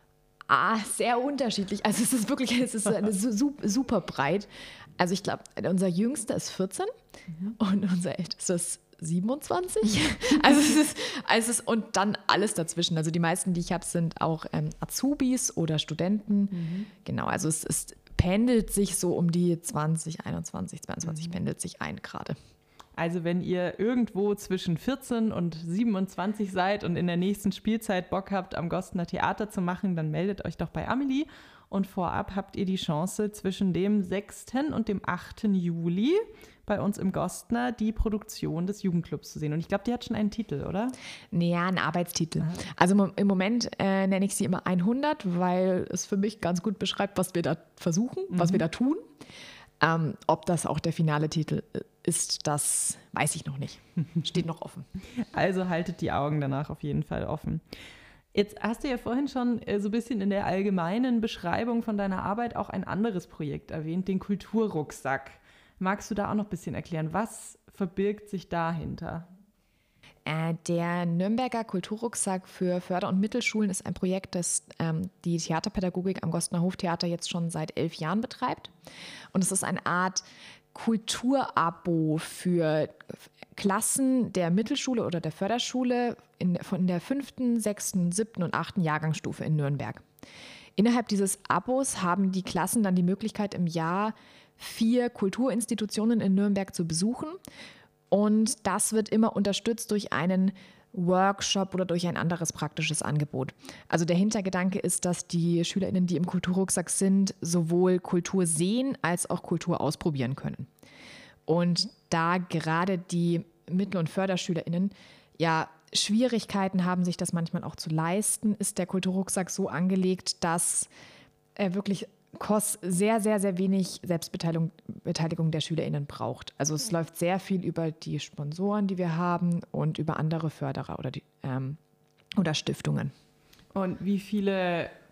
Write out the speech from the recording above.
Ah, sehr unterschiedlich. Also es ist wirklich, es ist super breit. Also ich glaube, unser Jüngster ist 14 mhm. und unser Ältester ist 27. also, es ist, es ist, und dann alles dazwischen. Also die meisten, die ich habe, sind auch ähm, Azubis oder Studenten. Mhm. Genau, also es ist, pendelt sich so um die 20, 21, 22 mhm. pendelt sich ein gerade. Also wenn ihr irgendwo zwischen 14 und 27 seid und in der nächsten Spielzeit Bock habt, am Gostner Theater zu machen, dann meldet euch doch bei Amelie. Und vorab habt ihr die Chance, zwischen dem 6. und dem 8. Juli bei uns im Gostner die Produktion des Jugendclubs zu sehen. Und ich glaube, die hat schon einen Titel, oder? Naja, einen Arbeitstitel. Also im Moment äh, nenne ich sie immer 100, weil es für mich ganz gut beschreibt, was wir da versuchen, mhm. was wir da tun. Ähm, ob das auch der finale Titel ist, das weiß ich noch nicht. Steht noch offen. Also haltet die Augen danach auf jeden Fall offen. Jetzt hast du ja vorhin schon äh, so ein bisschen in der allgemeinen Beschreibung von deiner Arbeit auch ein anderes Projekt erwähnt, den Kulturrucksack. Magst du da auch noch ein bisschen erklären? Was verbirgt sich dahinter? Äh, der Nürnberger Kulturrucksack für Förder- und Mittelschulen ist ein Projekt, das ähm, die Theaterpädagogik am Gostner Hoftheater jetzt schon seit elf Jahren betreibt. Und es ist eine Art Kulturabo für Klassen der Mittelschule oder der Förderschule in, von der fünften, sechsten, siebten und achten Jahrgangsstufe in Nürnberg. Innerhalb dieses Abos haben die Klassen dann die Möglichkeit, im Jahr vier Kulturinstitutionen in Nürnberg zu besuchen. Und das wird immer unterstützt durch einen Workshop oder durch ein anderes praktisches Angebot. Also der Hintergedanke ist, dass die Schülerinnen, die im Kulturrucksack sind, sowohl Kultur sehen als auch Kultur ausprobieren können. Und da gerade die Mittel- und Förderschülerinnen ja Schwierigkeiten haben, sich das manchmal auch zu leisten, ist der Kulturrucksack so angelegt, dass er wirklich KOS sehr, sehr, sehr wenig Selbstbeteiligung Beteiligung der SchülerInnen braucht. Also es läuft sehr viel über die Sponsoren, die wir haben und über andere Förderer oder, die, ähm, oder Stiftungen. Und wie viele